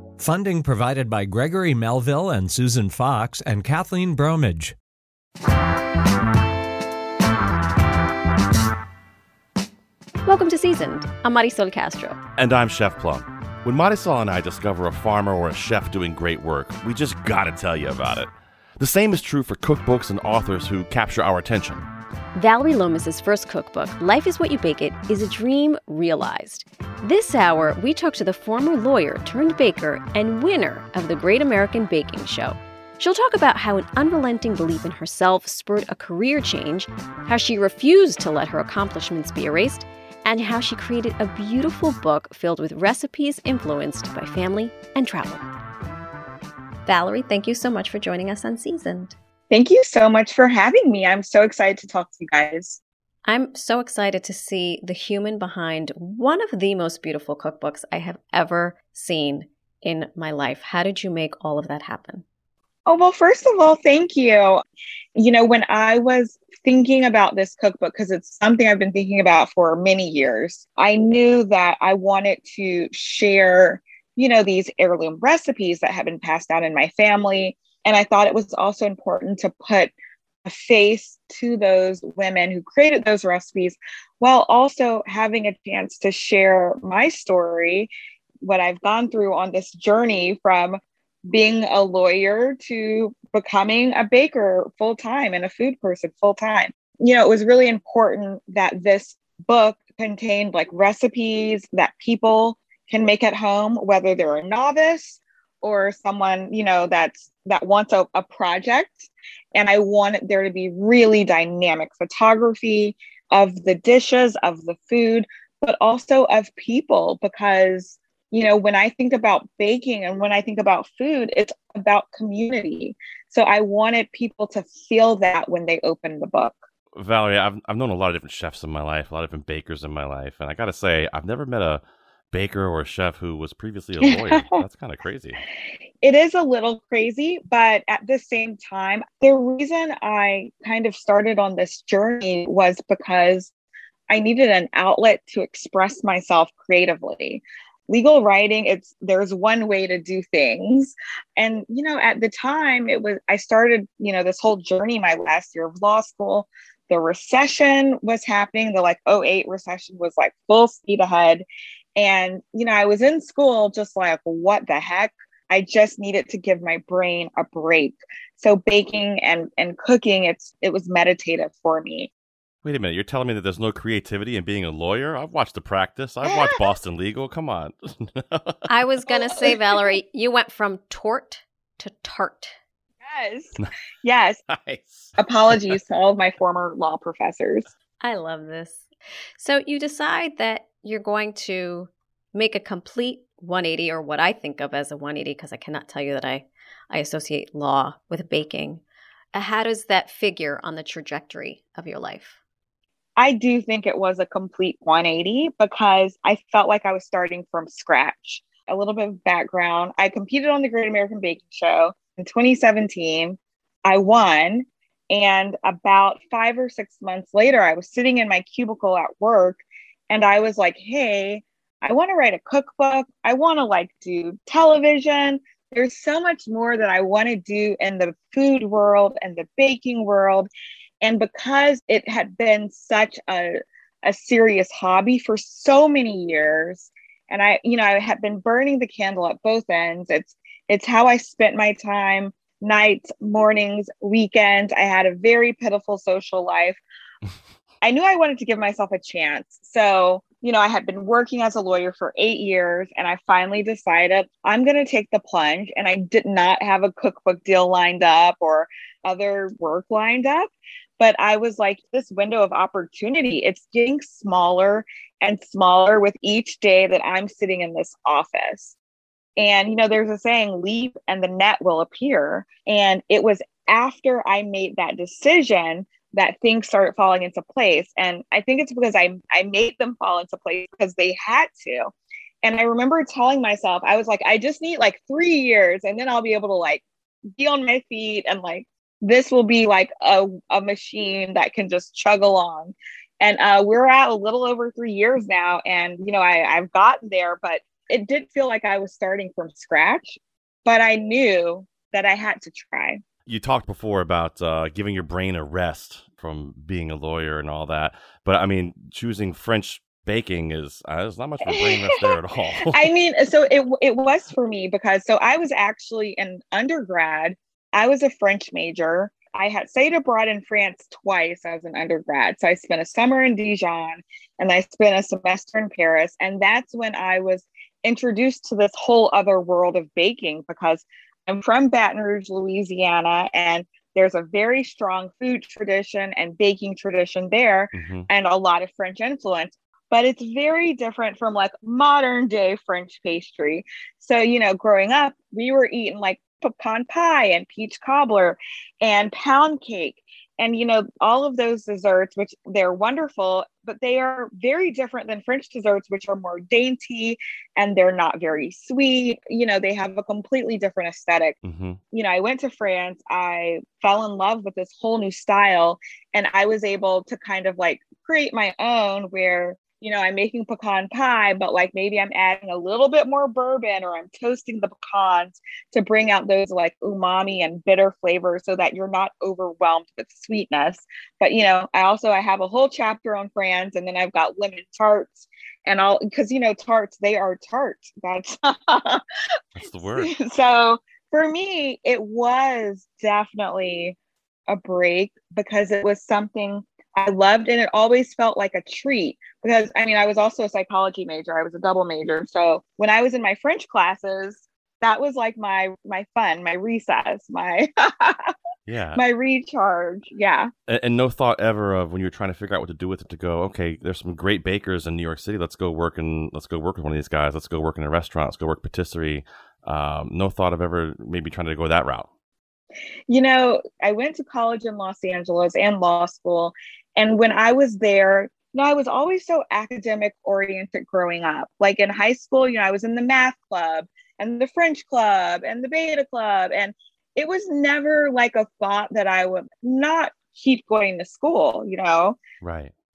Funding provided by Gregory Melville and Susan Fox and Kathleen Bromage. Welcome to Seasoned. I'm Marisol Castro. And I'm Chef Plum. When Marisol and I discover a farmer or a chef doing great work, we just gotta tell you about it. The same is true for cookbooks and authors who capture our attention. Vallery Lomas's first cookbook, Life is What You Bake It, is a dream realized. This hour, we talk to the former lawyer turned baker and winner of the Great American Baking Show. She'll talk about how an unrelenting belief in herself spurred a career change, how she refused to let her accomplishments be erased, and how she created a beautiful book filled with recipes influenced by family and travel. Vallery, thank you so much for joining us on Seasoned. Thank you so much for having me. I'm so excited to talk to you guys. I'm so excited to see the human behind one of the most beautiful cookbooks I have ever seen in my life. How did you make all of that happen? Oh, well, first of all, thank you. You know, when I was thinking about this cookbook, because it's something I've been thinking about for many years, I knew that I wanted to share, you know, these heirloom recipes that have been passed down in my family. And I thought it was also important to put a face to those women who created those recipes while also having a chance to share my story, what I've gone through on this journey from being a lawyer to becoming a baker full time and a food person full time. You know, it was really important that this book contained like recipes that people can make at home, whether they're a novice or someone, you know, that's that wants a, a project. And I wanted there to be really dynamic photography of the dishes, of the food, but also of people because you know, when I think about baking and when I think about food, it's about community. So I wanted people to feel that when they open the book. Vallery, I've, I've known a lot of different chefs in my life, a lot of different bakers in my life. And I got to say, I've never met a baker or a chef who was previously a lawyer. That's kind of crazy. It is a little crazy, but at the same time, the reason I kind of started on this journey was because I needed an outlet to express myself creatively legal writing it's there's one way to do things. And you know at the time it was i started you know this whole journey my last year of law school. The recession was happening the like 08 recession was like full speed ahead. And you know i was in school just like what the heck? I just needed to give my brain a break. So baking and and cooking it's it was meditative for me Wait a minute, you're telling me that there's no creativity in being a lawyer? I've watched The Practice. I've watched Boston Legal. Come on. I was going to say, Vallery, you went from tort to tart. Yes. Yes. nice. Apologies to all of my former law professors. I love this. So you decide that you're going to make a complete 180 or what I think of as a 180 because I cannot tell you that I I associate law with baking. Uh, how does that figure on the trajectory of your life? I do think it was a complete 180 because I felt like I was starting from scratch. A little bit of background I competed on the Great American Baking Show in 2017. I won. And about five or six months later, I was sitting in my cubicle at work and I was like, hey, I want to write a cookbook. I want to like do television. There's so much more that I want to do in the food world and the baking world. And because it had been such a, a serious hobby for so many years, and I, you know, I had been burning the candle at both ends. It's it's how I spent my time, nights, mornings, weekends. I had a very pitiful social life. I knew I wanted to give myself a chance. So, you know, I had been working as a lawyer for eight years and I finally decided I'm going to take the plunge. And I did not have a cookbook deal lined up or other work lined up but I was like, this window of opportunity, it's getting smaller and smaller with each day that I'm sitting in this office. And, you know, there's a saying, leap and the net will appear. And it was after I made that decision that things started falling into place. And I think it's because I I made them fall into place because they had to. And I remember telling myself, I was like, I just need like three years and then I'll be able to like be on my feet and like this will be like a, a machine that can just chug along. And uh, we're at a little over three years now. And, you know, I, I've gotten there, but it did feel like I was starting from scratch. But I knew that I had to try. You talked before about uh, giving your brain a rest from being a lawyer and all that. But I mean, choosing French baking is uh, there's not much of a brain rest there at all. I mean, so it it was for me because so I was actually in undergrad. I was a French major. I had stayed abroad in France twice as an undergrad. So I spent a summer in Dijon and I spent a semester in Paris. And that's when I was introduced to this whole other world of baking because I'm from Baton Rouge, Louisiana, and there's a very strong food tradition and baking tradition there mm-hmm. and a lot of French influence but it's very different from like modern day French pastry. So, you know, growing up, we were eating like pecan pie and peach cobbler and pound cake and you know all of those desserts which they're wonderful but they are very different than french desserts which are more dainty and they're not very sweet you know they have a completely different esthetic mm-hmm. you know i went to france i fell in love with this whole new style and i was able to kind of like create my own where you know, I'm making pecan pie, but like maybe I'm adding a little bit more bourbon or I'm toasting the pecans to bring out those like umami and bitter flavors so that you're not overwhelmed with sweetness. But you know, I also I have a whole chapter on France and then I've got lemon tarts and all because you know tarts they are tart. That's That's the word. So for me, it was definitely a break because it was something I loved and it always felt like a treat because I mean I was also a psychology major. I was a double major. So when I was in my French classes, that was like my my fun, my recess, my yeah, my recharge. Yeah. And, and, no thought ever of when you were trying to figure out what to do with it to go, okay, there's some great bakers in New York City. Let's go work and let's go work with one of these guys. Let's go work in a restaurant. Let's go work patisserie. Um, no thought of ever maybe trying to go that route. You know, I went to college in Los Angeles and law school, and when I was there, know, I was always so academic oriented growing up. Like in high school, you know, I was in the math club and the French club and the beta club. And it was never like a thought that I would not keep going to school, you know? Right.